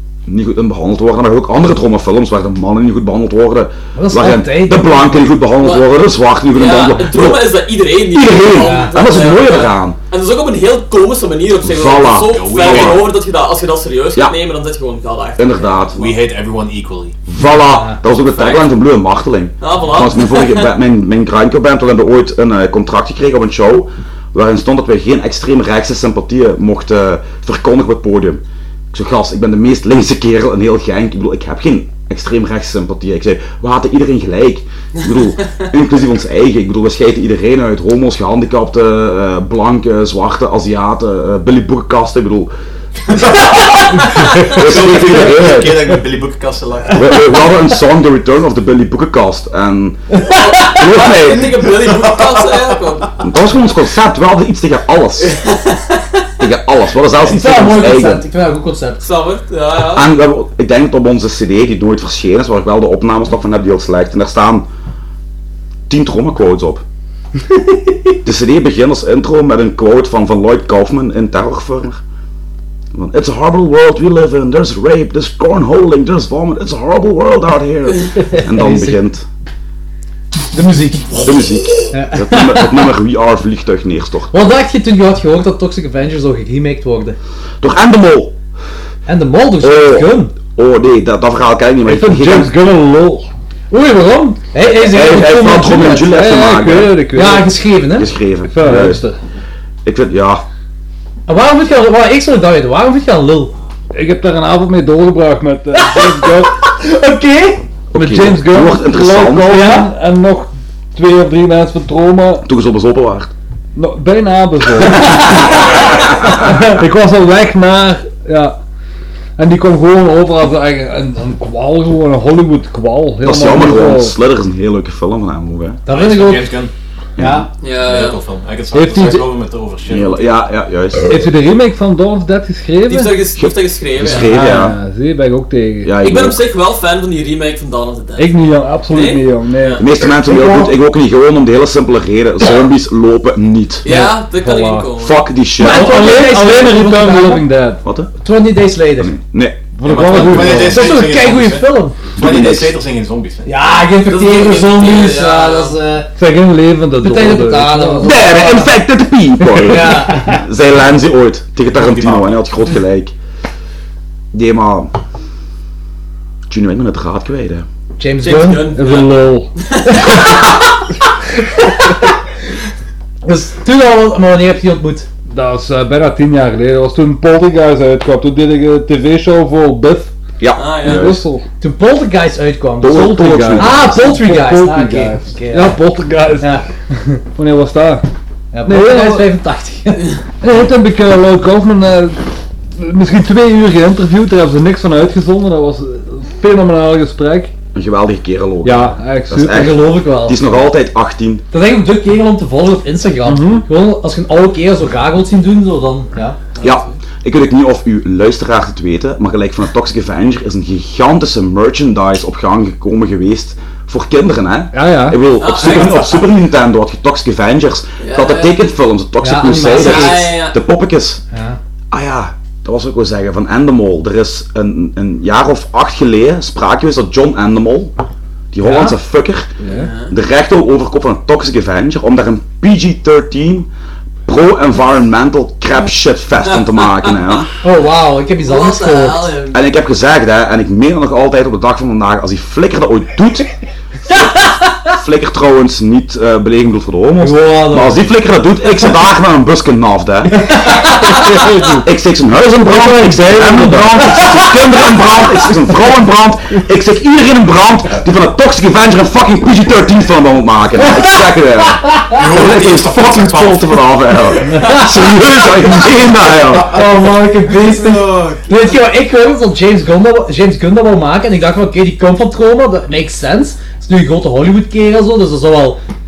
niet goed in behandeld worden. Maar je hebt ook andere traumafilms waar de mannen niet goed behandeld worden. Maar dat is waarin altijd- de blanken niet goed behandeld Maar- worden, de zwarten niet goed Ja, behandeld het trauma is dat iedereen die Iedereen. Ja. En dat is het mooie eraan. En dat is ook op een heel komische manier op zich. Voilà. want het is Ja, Zo ver voilà. van over dat je dat, als je dat serieus Ja. gaat nemen, dan zit je gewoon gal achter. Inderdaad. We hate everyone equally. Voilà, dat was ook de tagline van Blue Marteling. Ja, voilà. Als mijn, vorige, bij- mijn, mijn grindclub-band, toen hebben we ooit een eh, contract gekregen op een show, waarin stond dat wij geen extreem rechtse sympathieën mochten eh, verkondigen op het podium. Ik zei, gast, ik ben de meest linkse kerel in heel Genk. Ik bedoel, ik heb geen extreem rechtse sympathieën. Ik zei, we haten iedereen gelijk. Ik bedoel, inclusief ons eigen. Ik bedoel, we scheiden iedereen uit. Homo's, gehandicapten, eh, blanken, zwarte, Aziaten, eh Billy Boekenkasten. Ik bedoel... we scheiden iedereen Elke uit. keer dat ik met Billy Boekenkasten lag. We, we- we hadden een song, The Return of the Billy Boekenkast. En. Geloof Ik mij, denk dat Billy Boekenkast eigenlijk want dat was gewoon ons concept. We hadden iets tegen alles. tegen alles. We hadden zelfs Ik iets vind dat tegen ons een mooi concept. eigen. Ik vind dat een goed concept. Sabbert, ja, ja. En we hebben, ik denk dat op onze CD, die nooit verschenen is, waar ik wel de opnames nog van heb, die heel slecht. En daar staan 10 trommelquotes op. de CD begint als intro met een quote van, van Lloyd Kaufman in Terrorfurner. Van, It's a horrible world we live in. There's rape, there's cornholing, there's vomit. It's a horrible world out here. en dan begint. De muziek. De muziek. Het, nummer, het nummer We Are Vliegtuig neerstort. Wat dacht je toen je had gehoord dat Toxic Avenger zou geremaked worden? Door Endemol. En de mol dus Oh. Gun. Oh nee, dat, dat verhaal ken ik niet meer. Ik vind James Gunn een lol. Oei, waarom? Hij hij is Hij- heel hij heeft wel Romeo en Juliet Ja, ja, ik gemaakt. weet hè. het, ik weet Ja, het. geschreven hè? Geschreven. Ik vind het Juist. leukste. Ik vind, ja. En waarom vind je al, waar, ik zou het dat weten, waarom vind je al lul? Ik heb daar een avond mee doorgebracht met eh, James Gunn. Oké. Met Oké, James dat Gunn, wordt interessant. Lloyd Kaufman Ja. en nog twee of drie mensen van Troma. Toen is op bezopen waard. Nou, bijna bezorgd. ik was al weg naar, ja. En die kwam gewoon over als een, een, een kwal, gewoon een Hollywood kwal. Dat is jammer Helemaal niet zo- gewoon. Slither is een heel leuke film van hem ook, hè. Dat vind ik ook. James Gunn. Ja. Ja, Heel ja. cool film. Ik had het Heeft hij straks de- over met over Een shit. hele- ja, ja, juist. Heeft hij de remake van Dawn of Dead geschreven? Die heeft dat, ges- die heeft dat geschreven. ja. Geschreven, ah, ja. zie je, ben ik ook tegen. ja ik Ik ben op ook. zich wel fan van die remake van Dawn of the Dead. Ik niet jong, absoluut Nee? niet jong, nee. Ja. De meeste mensen Ik willen wel. goed, ik ook niet. Gewoon om de hele simpele reden. Zombies lopen niet. ja, daar kan ik in Voilà. komen. Fuck die shit. Maar- Alleen, alleen een Return of the Living Dead. Wat hè? 20 Days Later. Nee. Voor de maar kwal het- goed. maar het is- Dat is toch een Geen keigoeie zombies, hè? film? Maar die niks. Dead zijn geen zombies. hè. Ja, geïnfecteerde Dat is- zombies. ja. Ja, dat is... eh, Het zijn geen levende De tijd op de doden. adem. There, infected people! Ja. Zei Lanzi ooit tegen Tarantino en hij had groot gelijk. Nee, maar. Junior, ik ben het raad kwijt, hè. James James Gunn. Gunn. Dat is een ja. lol. Dus toen al, maar wanneer heb je die ontmoet? Dat is eh, bijna tien jaar geleden. Dat was toen Poltergeist uitkwam. Toen deed ik een tv-show voor Biff Ja. Ah, in ja. Brussel. Toen Poltergeist uitkwam. Pol- Poltergeist. Ah, Poltergeist. Ah, oké. Poltergeist. oké, Ja, ja. Poltergeist. Ja, Wanneer was dat? ja Nee, Poltergeist maar- 85. Hey, toen heb ik eh, Lloyd Kaufman eh, misschien twee uur geïnterviewd. Daar hebben ze niks van uitgezonden. Dat was een fenomenaal gesprek. Een geweldige kerel ook. Ja, echt Dat is super. Dat echt- geloof ik wel. Die is nog altijd 18. Dat is echt een de kerel om te volgen op Instagram. Mhm. Gewoon als je een oude kerel zo graag wilt zien doen, zo dan. Ja. Ja. Ik weet ook niet of uw luisteraars het weten, maar gelijk van de Toxic Avenger is een gigantische merchandise op gang gekomen geweest voor kinderen, hè? Ja, ja. Ik bedoel, op, Ah, Super, echt? op Super Nintendo had je Toxic Avengers, je had de ja. tekenfilms, de Toxic Ja, Crusaders, animaties. Ja, ja, ja. de poppetjes. Ja. Ah ja, dat was ook wel zeggen, van Endemol. Er is een, een jaar of acht geleden sprake geweest dat John Endemol, die Hollandse fucker, de rechter overkop van een Toxic Avenger om daar een PG-13 pro-environmental crap shit fest van te maken. Hè. Oh wauw, ik heb iets anders gehoord. En ik heb gezegd, hè, en ik meen het nog altijd op de dag van vandaag, als die flikker dat ooit doet. flikker trouwens niet eh belegen bedoeld voor de homo's. maar als die flikker dat doet, ik zit daar met een bus naft, hè. ik steek zijn huis in brand, ik steek hem in brand, ik steek zijn kinderen in brand, ik steek zijn vrouw in brand, ik steek iedereen in brand die van een Toxic Avenger een fucking PG-13 film wil maken. hè. Ik zeg het, hè. Joh, Ik die is is de toch fucking kolte vanaf, hè. Serieus, hè, ik meen dat, hè. Oh man, ik heb beesten. Weet je wat, ik hoorde dat James Gunn dat, James Gunn dat wil maken en ik dacht van oké, die komt van trauma, dat makes sense. Het is nu een grote Hollywood kerel zo, dus dat zal wel,